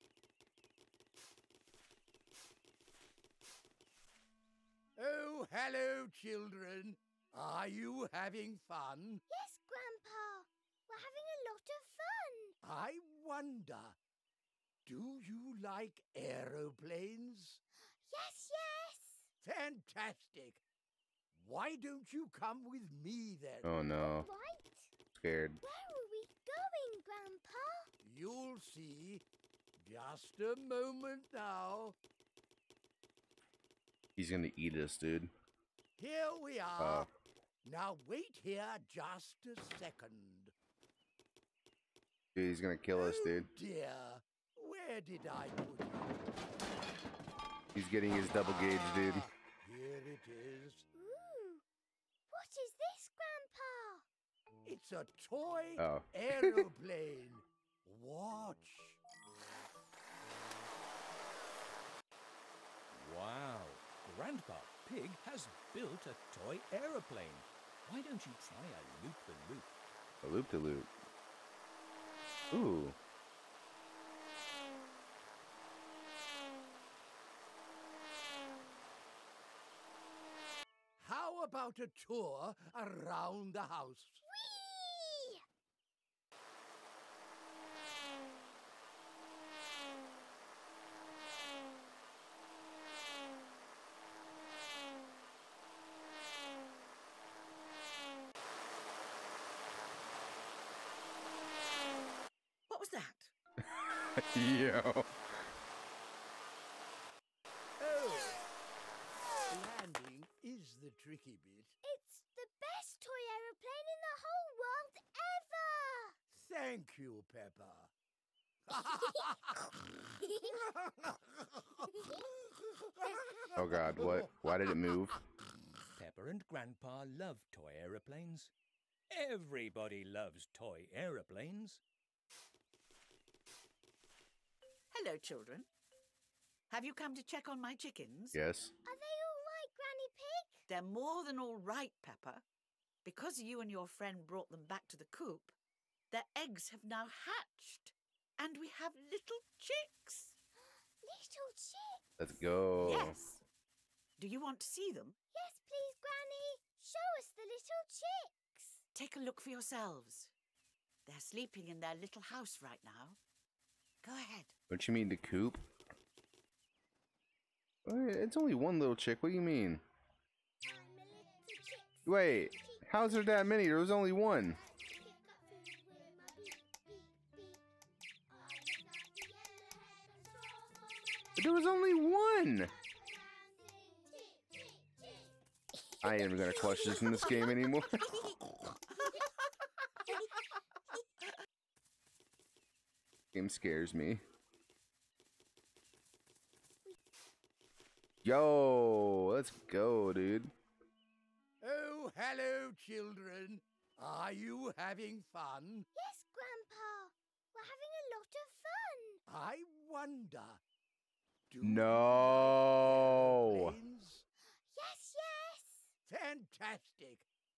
Oh, hello, children. Are you having fun? Yes, Grandpa. We're having a lot of fun. I wonder, do you like aeroplanes? Yes, yes. Fantastic. Why don't you come with me then? Oh no. Right. Scared. Where are we going, Grandpa? You'll see. Just a moment now. He's gonna eat us, dude. Here we are. Uh, Now wait here just a second. dude, he's gonna kill us, oh dude. dear. Where did I put it? He's getting his double gauge, dude. Here it is. Ooh. What is this, Grandpa? It's a toy Oh. aeroplane. Watch. Wow, Grandpa Pig has built a toy aeroplane. Why don't you try a loop the loop? A loop de loop. Ooh. How about a tour around the house? Whee! What was that? Yo. Oh, landing is the tricky bit. It's the best toy aeroplane in the whole world ever. Thank you, Peppa. Oh God, what? Why did it move? Peppa and Grandpa love toy aeroplanes. Everybody loves toy aeroplanes. Hello, children. Have you come to check on my chickens? Yes. Are they all right, Granny Pig? They're more than all right, Peppa. Because you and your friend brought them back to the coop, their eggs have now hatched. And we have little chicks. Little chicks. Let's go. Yes. Do you want to see them? Yes, please, Granny. Show us the little chicks. Take a look for yourselves. They're sleeping in their little house right now. Go ahead. Don't you mean the coop? It's only one little chick. What do you mean? Wait, how's there that many? There was only one. There was only one. I ain't gonna question this in this game anymore. game scares me. Yo, let's go, dude. Hello, children. Are you having fun? Yes, Grandpa. We're having a lot of fun. I wonder. Do No. airplanes? Yes, yes. Fantastic.